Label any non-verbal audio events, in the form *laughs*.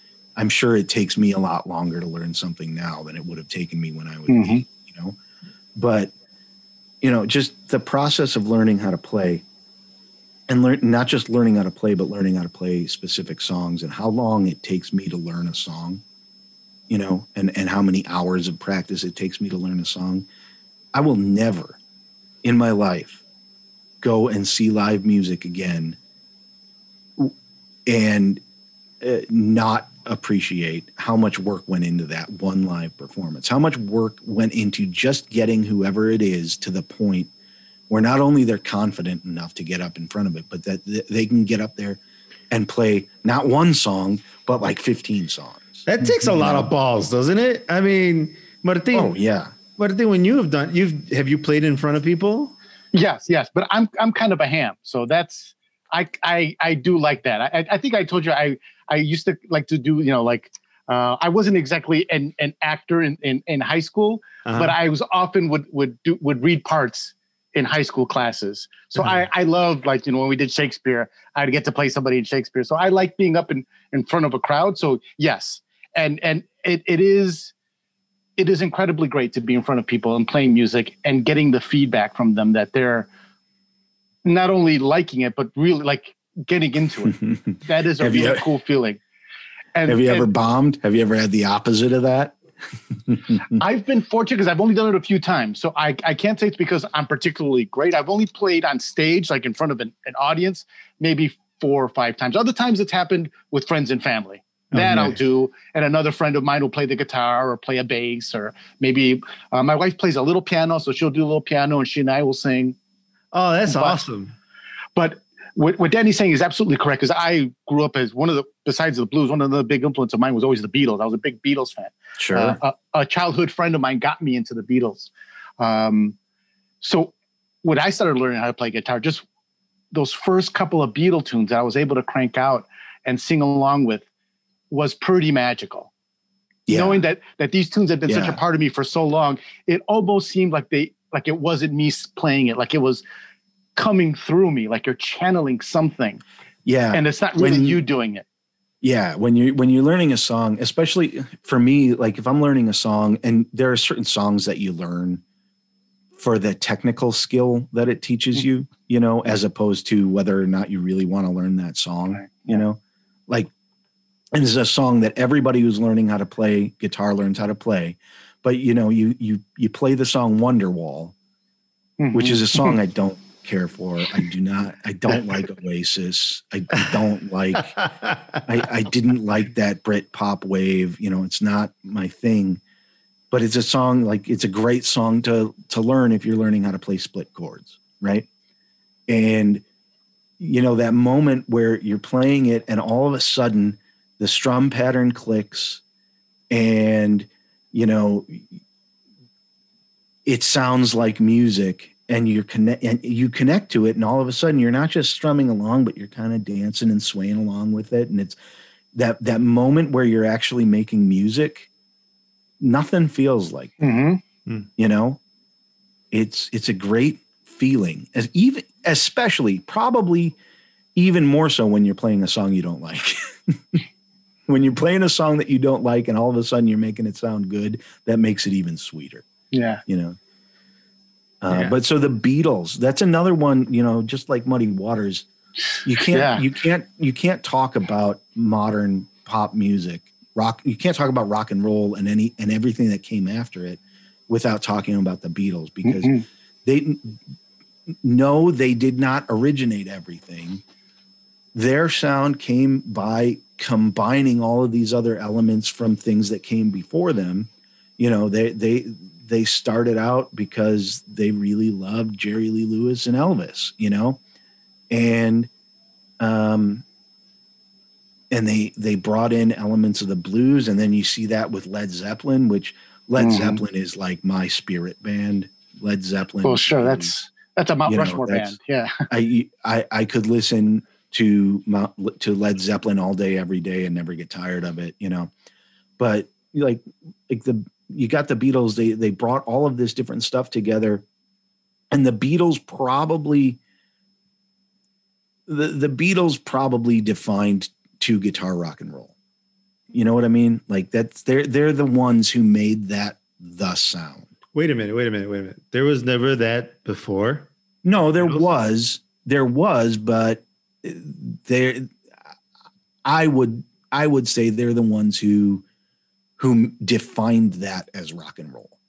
I'm sure it takes me a lot longer to learn something now than it would have taken me when I was Mhm. eight, you know? But, you know, just the process of learning how to play and learn, not just learning how to play, but learning how to play specific songs and how long it takes me to learn a song you know, and and how many hours of practice it takes me to learn a song. I will never in my life go and see live music again and uh, not appreciate how much work went into that one live performance. How much work went into just getting whoever it is to the point where not only they're confident enough to get up in front of it, but that they can get up there and play not one song, but like 15 songs. That takes a lot of balls, doesn't it? I mean, Martin, Oh, yeah. Martin, when you have done you've have you played in front of people? Yes, yes, but I'm I'm kind of a ham, so that's I I I do like that. I I think I told you I I used to like to do you know like uh, I wasn't exactly an an actor in in, in high school, Uh-huh. but I was often would would do would read parts in high school classes. So I I loved like you know when we did Shakespeare, I'd get to play somebody in Shakespeare. So I like being up in in front of a crowd. So yes, and and it it is it is incredibly great to be in front of people and playing music and getting the feedback from them that they're not only liking it but really like getting into it. *laughs* That is a really ever- cool feeling. And, Have you and ever bombed? Have you ever had the opposite of that? *laughs* I've been fortunate because I've only done it a few times. So I, I can't say it's because I'm particularly great. I've only played on stage, like in front of an, an audience, maybe four or five times. Other times it's happened with friends and family. That I'll do. And another friend of mine will play the guitar or play a bass, or maybe uh, my wife plays a little piano. So she'll do a little piano and she and I will sing. Oh, that's But- awesome. But what, what Danny's saying is absolutely correct because I grew up as one of the, besides the blues, one of the big influence of mine was always the Beatles. I was a big Beatles fan. Sure. Uh, a, a childhood friend of mine got me into the Beatles. Um, so when I started learning how to play guitar, just those first couple of Beatle tunes that I was able to crank out and sing along with was pretty magical. yeah. Knowing that that these tunes had been such a part of me for so long, it almost seemed like they like it wasn't me playing it, like it was coming through me, like you're channeling something, yeah. and it's not really When- you doing it. yeah. When you're when you're learning a song, especially for me, like if I'm learning a song, and there are certain songs that you learn for the technical skill that it teaches Mhm. you, you know, as opposed to whether or not you really want to learn that song, Right. you know, like and it's a song that everybody who's learning how to play guitar learns how to play. But you know, you you you play the song Wonderwall, which Mhm. is a song I don't care for. I do not. I don't like *laughs* Oasis. I, I don't like. I, I *laughs* didn't like that Brit pop wave. You know, it's not my thing. But it's a song like it's a great song to to learn if you're learning how to play split chords, right? And you know that moment where you're playing it, and all of a sudden the strum pattern clicks, and you know it sounds like music and you're connect and you connect to it and all of a sudden you're not just strumming along but you're kind of dancing and swaying along with it. And it's that that moment where you're actually making music nothing feels like Mhm. you know? It's it's a great feeling as even especially probably even more so when you're playing a song you don't like *laughs* when you're playing a song that you don't like and all of a sudden you're making it sound good that makes it even sweeter Yeah. you know. Uh, Yeah. But so the Beatles, that's another one, you know, just like Muddy Waters, You can't Yeah. you can't you can't talk about modern pop music, rock you can't talk about rock and roll and any and everything that came after it without talking about the Beatles because Mhm. they no they did not originate everything. Their sound came by combining all of these other elements from things that came before them. You know, they they they started out because they really loved Jerry Lee Lewis and Elvis, you know, and um, and they they brought in elements of the blues, and then you see that with Led Zeppelin, which Led Mhm. Zeppelin is like my spirit band. Led Zeppelin. Well, sure. That's that's a Mount You know, Rushmore band. Yeah. *laughs* I I I could listen to to Led Zeppelin all day every day and never get tired of it, you know. But like like the you got the Beatles they they brought all of this different stuff together and the Beatles probably the the Beatles probably defined two guitar rock and roll. You know what I mean? Like that's they're they're the ones who made that the sound. Wait a minute, wait a minute, wait a minute. There was never that before. No, there was, there was, but uh, there, I would, I would say they're the ones who, who defined that as rock and roll.